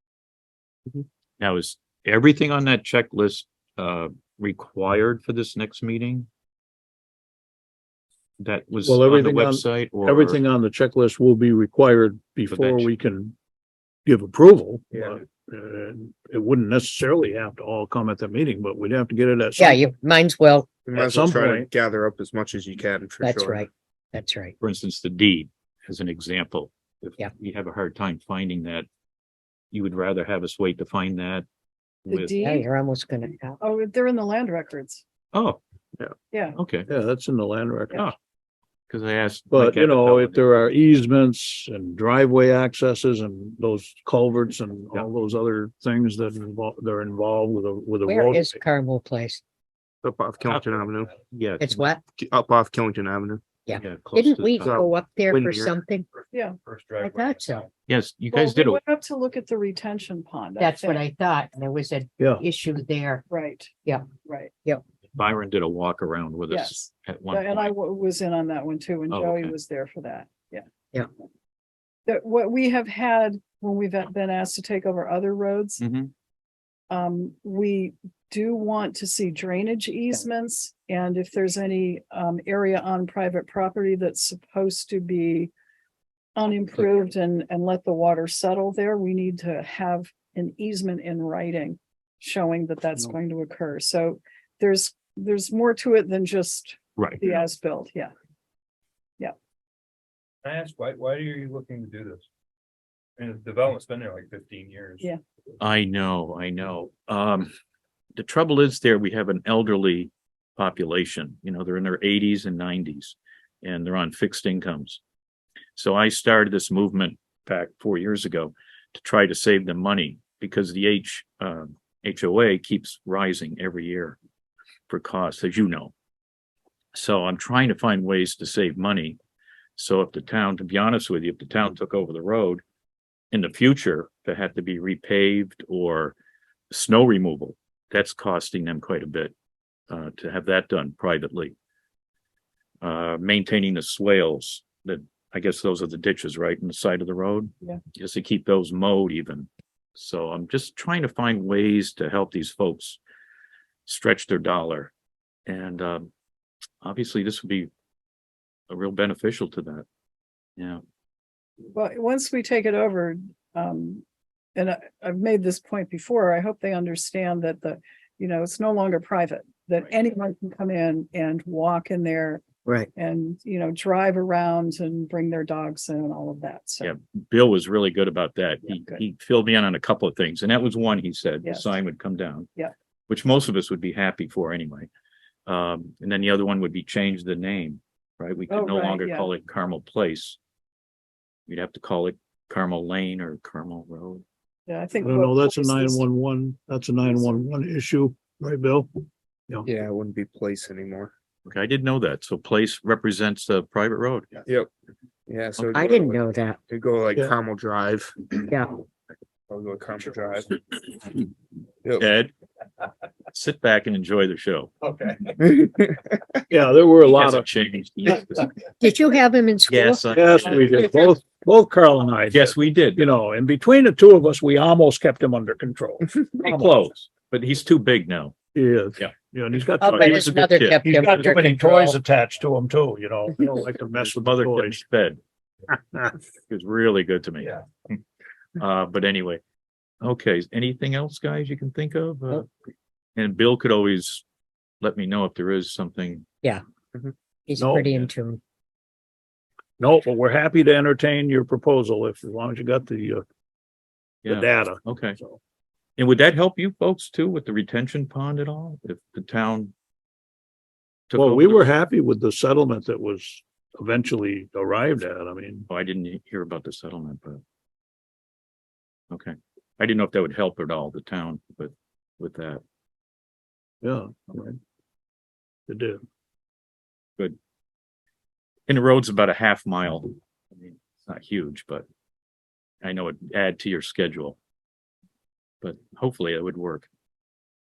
Now, is everything on that checklist uh required for this next meeting? That was on Well, the everything on- website or? Everything on the checklist will be required before Eventually. we can give approval. Yeah. but, uh, It wouldn't necessarily have to all come at the meeting, but we'd have to get it at. some- Yeah, you, mine's well, We At might as well some try to point- gather up as much as you can for sure. that's right. That's right. For instance, the deed as an example. If Yeah. You have a hard time finding that. You would rather have us wait to find that The with, Yeah, deed, you're almost gonna, oh, they're in the land records. oh. Yeah. Yeah. Okay, Yeah, that's in the land record. Yeah. because I asked. But Mike you know, if Abbott, there are easements and driveway accesses and those culverts and Yeah. all those other things that involve, they're involved with a, with a where road. is Carmel Place? Up off Killington Avenue, Yeah. It's what? up off Killington Avenue. yeah. yeah, close Didn't to the we top. top. go up there for Windermere. something? First I thought so. Yes, you Well, guys did. we a- Went up to look at the retention pond. That's what think. I thought. There was an Yeah. issue there. Right. Yeah. Right, Byron did a walk around with us yes. at one And I point. wa- was in on that one too, and Oh, Joey okay. was there for that, yeah. Yeah. That what we have had when we've been asked to take over other roads, Mm-hmm. Mhm. Um, we do want to see drainage easements and if there's any um area on private property that's supposed to be. Unimproved and and let the water settle there, we need to have an easement in writing. Showing that that's going to occur, so there's, there's more to it than just Right. the as-built, yeah. Can I ask, why, why are you looking to do this? And the development's been there like fifteen years. Yeah. I know, I know. Um, the trouble is there, we have an elderly population, you know, they're in their eighties and nineties and they're on fixed incomes. So I started this movement back four years ago to try to save them money because the H, um, HOA keeps rising every year for costs, as you know. So I'm trying to find ways to save money. So if the town, to be honest with you, if the town took over the road, in the future that had to be repaved or snow removal, that's costing them quite a bit uh, to have that done privately. Uh, maintaining the swales that, I guess those are the ditches, right, in the side of the road? Yeah. Just to keep those mowed even. So I'm just trying to find ways to help these folks stretch their dollar. And um, obviously this would be a real beneficial to that. Yeah. Well, once we take it over, um, and I, I've made this point before, I hope they understand that the, you know, it's no longer private. That Right. anyone can come in and walk in there Right. and, you know, drive around and bring their dogs in and all of that, Yeah. so. Bill was really good about that. Yeah, He, good. he filled me in on a couple of things, and that was one, he said, the Yes. sign would come down. Yeah. Which most of us would be happy for anyway. Um, and then the other one would be change the name, right? We Oh, could no right, longer yeah. call it Carmel Place. We'd have to call it Carmel Lane or Carmel Road. Yeah, I I think. don't know, both that's a nine places- one one, that's a nine one one issue, right, Bill? Yeah, it wouldn't be place anymore. Okay, I didn't know that. So place represents a private road. Yep. Yeah, so. I didn't know that. It'd go like Yeah. Carmel Drive. Yeah. I'll go Carmel Drive. Ed, sit back and enjoy the show. Okay. Yeah, there were a He lot hasn't of, changed. Did you have him in school? Yes, uh, I- yes, we did, both, both Carl and I. did. yes, we did. You know, and between the two of us, we almost kept him under control. Pretty Close, but he's too big now. Yeah. Yeah. Yeah, and he's got. I'll bet was his a good mother kid. kept He's him got too under many control. toys attached to him too, you know, you don't like to mess His with mother other kept me toys. fed. He was really good to me. Yeah. Uh, but anyway, okay, is anything else, guys, you can think of? Uh, And Bill could always let me know if there is something. He's No. pretty in tune. No, but we're happy to entertain your proposal if, as long as you got the, uh, the Yeah, data. okay. So, And would that help you folks too with the retention pond at all? If the town? took Well, over we the- were happy with the settlement that was eventually arrived at. I mean, Oh, I didn't hear about the settlement, but. Okay, I didn't know if that would help at all, the town, but with that. yeah. I mean, It did. And the road's about a half mile. I mean, it's not huge, but I know it would add to your schedule. But hopefully it would work.